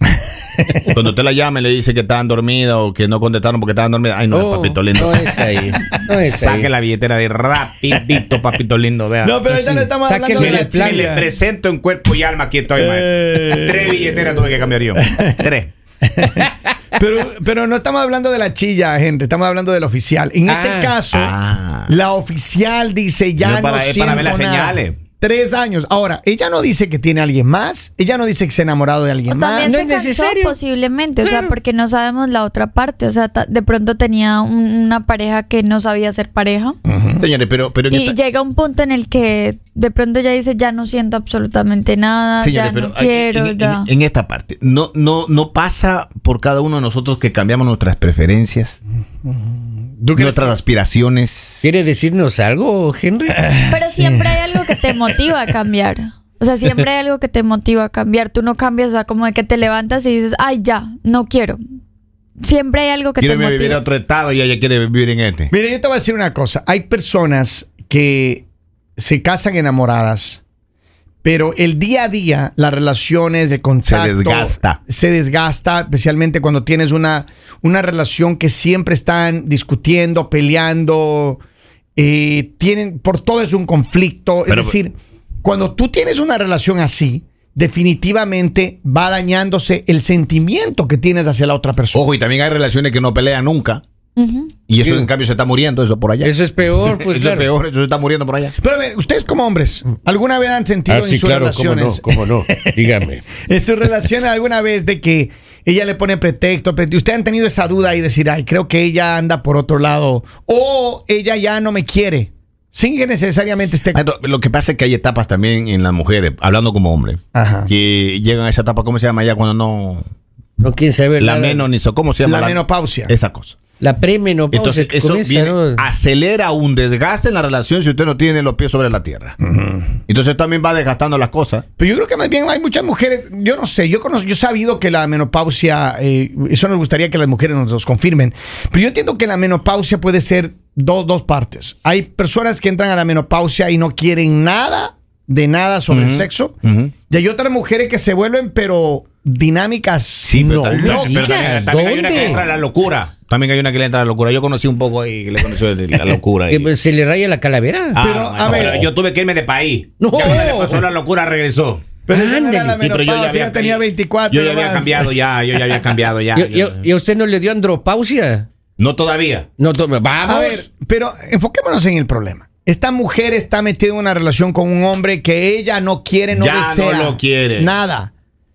Cuando usted la llame, le dice que estaban dormidas o que no contestaron porque estaban dormidas. Ay, no, Oh, papito lindo. no es ahí. No es ahí. Saque la billetera de rapidito, papito lindo. Vea. No, pero ahorita Sí. no estamos Sáquenle hablando de del la plan. Si le chica. presento en cuerpo y alma, aquí estoy, Eh. maestro. Tres billeteras tuve que cambiar yo. Tres. Pero, pero no estamos hablando de la chilla, gente, estamos hablando del oficial. En Ah. este caso, Ah. la oficial dice ya No no, para- es para ver siento las nada. señales. Tres años. Ahora, ella no dice que tiene a alguien más, ella no dice que se ha enamorado de O alguien también más. no se es cansó necesario. posiblemente, o sea, porque no sabemos la otra parte. O sea, ta- de pronto tenía un- una pareja que no sabía ser pareja. Señores, pero, pero en Y esta- llega un punto en el que de pronto ya dice, ya no siento absolutamente nada, Señores, ya pero no hay- quiero, en, ya. en- en esta parte, no, no, no pasa por cada uno de nosotros que cambiamos nuestras preferencias, Mm, nuestras aspiraciones. ¿Quiere decirnos algo, Henry? pero siempre hay algo que te motiva a cambiar. O sea, siempre hay algo que te motiva a cambiar. Tú no cambias, o sea, como de que te levantas y dices, ay, ya, no quiero. Siempre hay algo que Quiere te motiva. vivir a otro estado y ella quiere vivir en este. Mire, yo te voy a decir una cosa. Hay personas que se casan enamoradas, pero el día a día, las relaciones de contacto... desgasta. Se desgasta, especialmente cuando tienes una, una relación que siempre están discutiendo, peleando, eh, tienen... Por todo es un conflicto. Pero- es decir, cuando tú tienes una relación así, definitivamente va dañándose el sentimiento que tienes hacia la otra persona. Ojo, y también hay relaciones que no pelean nunca. Ujú. Y eso, en cambio, se está muriendo eso por allá. Eso es peor, pues Eso claro. es peor, eso se está muriendo por allá. Pero a ver, ustedes como hombres, ¿alguna vez han sentido en sus relaciones? Ah, cómo no. Dígame. En sus relaciones alguna vez de que ella le pone pretexto, pero ustedes han tenido esa duda y decir, ay, creo que ella anda por otro lado, o ella ya no me quiere, sin que necesariamente este esté... Ah, entonces, Lo que pasa es que hay etapas también en las mujeres, hablando como hombre, Ajá. que llegan a esa etapa, ¿cómo se llama ya cuando no... No, quién sabe. La nada. menonizo, ¿cómo se llama? La menopausia. Esa cosa. La premenopausia Entonces, que eso comienza, viene- ¿no? acelera un desgaste en la relación si usted no tiene los pies sobre la tierra. Entonces también va desgastando las cosas. Pero yo creo que más bien hay muchas mujeres, yo no sé, yo conozco, yo he sabido que la menopausia, eh, eso nos gustaría que las mujeres nos los confirmen, pero yo entiendo que la menopausia puede ser dos, dos partes. Hay personas que entran a la menopausia y no quieren nada, de nada sobre el sexo, Ujú. y hay otras mujeres que se vuelven, pero dinámicas. No, también, no, pero también- también hay una que ¿dónde? le entra a la locura. También hay una que le entra a la locura. Yo conocí un poco ahí que le conoció de la locura. Que pues, se le raya la calavera. Ah, Pero, no, a no, ver- pero yo tuve que irme de país. No. Ya cuando le pasó la locura, regresó. Pero esa no era la Ándale. Sí, pero yo ya menopausia, había, ya tenía 24. Yo ya había nomás. cambiado ya, yo ya había cambiado ya. ¿Y, Yo- y- y a usted no le dio andropausia? no todavía. No, tome- vamos. A ver, pero enfoquémonos en el problema. Esta mujer está metida en una relación con un hombre que ella no quiere, no Ya no desea. lo quiere. Nada.